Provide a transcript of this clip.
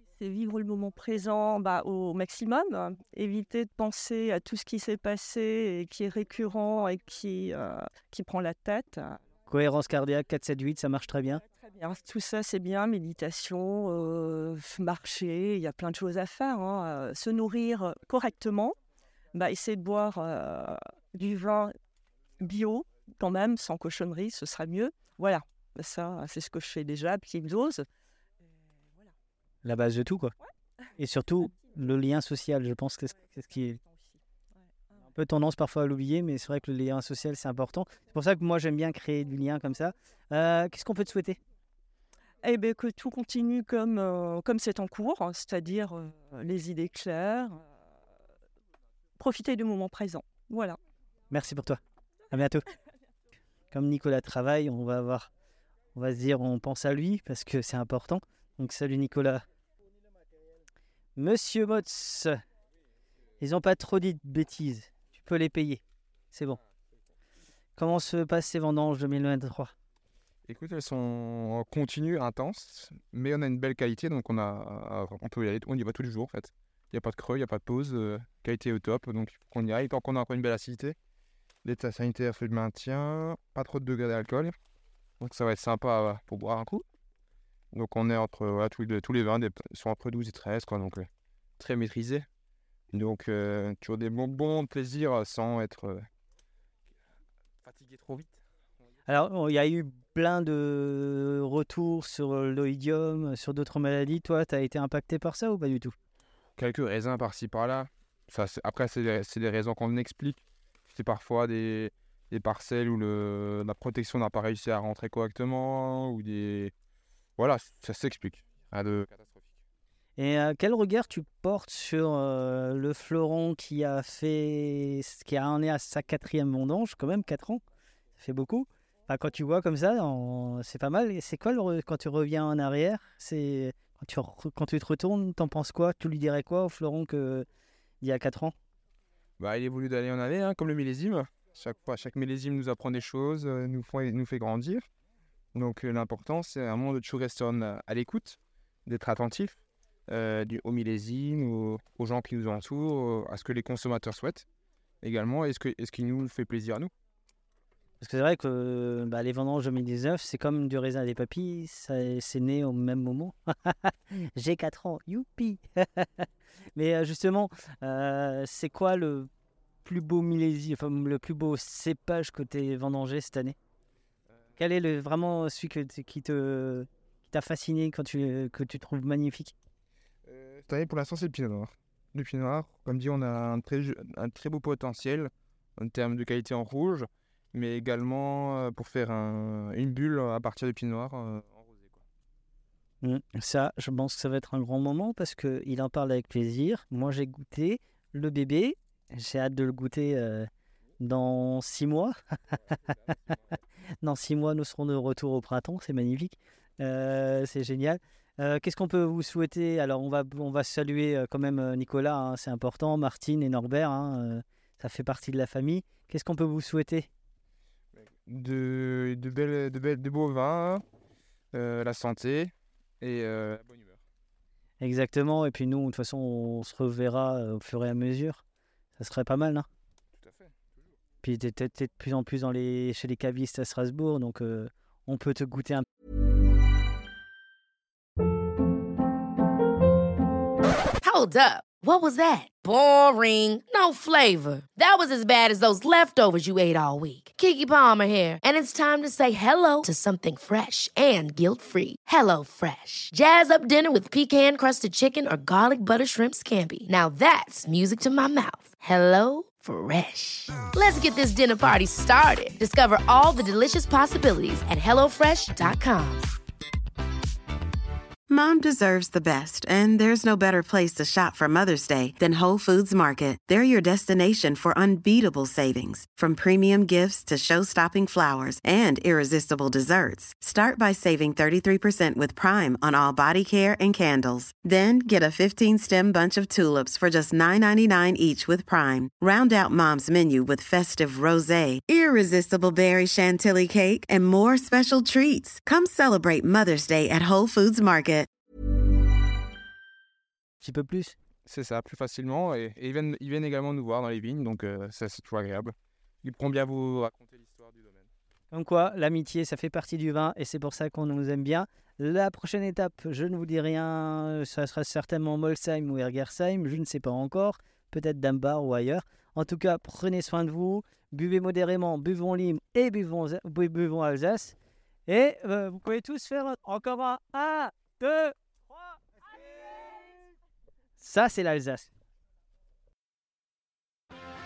C'est vivre le moment présent bah, au maximum, éviter de penser à tout ce qui s'est passé et qui est récurrent et qui, euh, qui prend la tête. Cohérence cardiaque 4, 7, 8, ça marche très bien? Très bien, tout ça c'est bien, méditation, euh, marcher, il y a plein de choses à faire. hein. Euh, Se nourrir correctement, bah, essayer de boire euh, du vin bio quand même, sans cochonnerie, ce sera mieux. Voilà, ça c'est ce que je fais déjà, petite dose. La base de tout, quoi. Et surtout, le lien social, je pense que c'est ce qui est un peu tendance parfois à l'oublier, mais c'est vrai que le lien social, c'est important. C'est pour ça que moi, j'aime bien créer du lien comme ça. Euh, Qu'est-ce qu'on peut te souhaiter? Eh bien, que tout continue comme euh, comme c'est en cours, hein, c'est-à-dire euh, les idées claires, profiter du moment présent. Voilà. Merci pour toi. À bientôt. Comme Nicolas travaille, on va avoir, on va se dire, on pense à lui parce que c'est important. Donc salut Nicolas. Monsieur Motz, ils n'ont pas trop dit de bêtises. Tu peux les payer. C'est bon. Comment se passent ces vendanges 2023 Écoute, elles sont en continu, intenses, mais on a une belle qualité, donc on, a, on peut y aller, on y va tous les jours en fait. Il n'y a pas de creux, il n'y a pas de pause, euh, qualité au top, donc qu'on y aille tant qu'on a encore une belle acidité. L'état sanitaire fait le maintien, pas trop de degrés d'alcool, donc ça va être sympa euh, pour boire un coup. Donc on est entre, voilà, tous, les, tous les vins sont entre 12 et 13, quoi, donc très maîtrisé. Donc euh, toujours des bons, bons plaisirs sans être euh, fatigué trop vite. Alors, il y a eu plein de retours sur l'oïdium, sur d'autres maladies. Toi, tu as été impacté par ça ou pas du tout? Quelques raisins par-ci par-là. Ça, c'est- après, c'est des, c'est des raisons qu'on explique. C'est parfois des, des parcelles où le, la protection n'a pas réussi à rentrer correctement, ou des... Voilà, ça s'explique. Rien de catastrophique. Et euh, quel regard tu portes sur euh, le fleuron qui a fait, qui a en est à sa quatrième vendange, quand même 4 ans, ça fait beaucoup. Enfin, quand tu vois comme ça, c'est pas mal. Et c'est quoi le quand tu reviens en arrière C'est quand tu, re- quand tu te retournes, t'en penses quoi? Tu lui dirais quoi au fleuron que il y a 4 ans? Bah, il évolue d'année en année, hein, comme le millésime. Chaque chaque millésime nous apprend des choses, euh, nous, font- nous fait grandir. Donc euh, l'important, c'est un moment de toujours rester à l'écoute, d'être attentif euh, au aux, gens qui nous entourent, à ce que les consommateurs souhaitent également, et ce, que, et ce qui nous fait plaisir à nous. Parce que c'est vrai que bah, les vendanges 2019, c'est comme du raisin et des papilles, c'est né au même moment. J'ai 4 ans, youpi Mais euh, justement, euh, c'est quoi le plus beau millésime, enfin le plus beau cépage que tu cette année? Quel est le, vraiment celui que, qui te qui t'a fasciné, quand tu, que tu trouves magnifique? Cette année, pour l'instant, c'est le pinot noir. Le pinot noir, comme dit, on a un très, un très beau potentiel en termes de qualité en rouge, mais également euh, pour faire un- une bulle à partir du pinot noir. euh, Mm, Ça, je pense que ça va être un grand moment parce qu'il en parle avec plaisir. Moi, j'ai goûté le bébé. J'ai hâte de le goûter euh, dans six mois. dans six mois, nous serons de retour au printemps. C'est magnifique. Euh, c'est génial. Euh, Qu'est-ce qu'on peut vous souhaiter? Alors, on va, on va saluer euh, quand même Nicolas, hein, c'est important, Martine et Norbert, hein, euh, ça fait partie de la famille. Qu'est-ce qu'on peut vous souhaiter? De, de, belles, de, belles, de beaux vins, la santé et la bonne humeur. Exactement. Et puis nous, de toute façon, on se reverra au fur et à mesure. Ça serait pas mal, non? Puis t'es t'es- t'es de plus en plus dans les, chez les cavistes à Strasbourg, donc euh, on peut te goûter un Hold up. What was that? Boring. No flavor. That was as bad as those leftovers you ate all week. Kiki Palmer here, and it's time to say hello to something fresh and guilt-free. Hello Fresh. Jazz up dinner with pecan-crusted chicken or garlic butter shrimp scampi. Now that's music to my mouth. Hello Fresh. Let's get this dinner party started. Discover all the delicious possibilities at hellofresh.com. Mom deserves the best, and there's no better place to shop for Mother's Day than Whole Foods Market. They're your destination for unbeatable savings, from premium gifts to show-stopping flowers and irresistible desserts. Start by saving 33% with Prime on all body care and candles. Then get a 15-stem bunch of tulips for just $9.99 each with Prime. Round out Mom's menu with festive rosé, irresistible berry chantilly cake, and more special treats. Come celebrate Mother's Day at Whole Foods Market. Petit peu plus. C'est ça, plus facilement. Et, et ils, viennent, ils viennent également nous voir dans les vignes, donc euh, ça c'est toujours agréable. Ils pourront bien vous raconter l'histoire du domaine. Comme quoi, l'amitié, ça fait partie du vin et c'est pour ça qu'on nous aime bien. La prochaine étape, je ne vous dis rien, ça sera certainement Molsheim ou Ergersheim, je ne sais pas encore, peut-être Dambar ou ailleurs. En tout cas, prenez soin de vous, buvez modérément, buvons Lime et buvons, buvons Alsace. Et euh, vous pouvez tous faire encore un 1, 2, ça, c'est l'Alsace.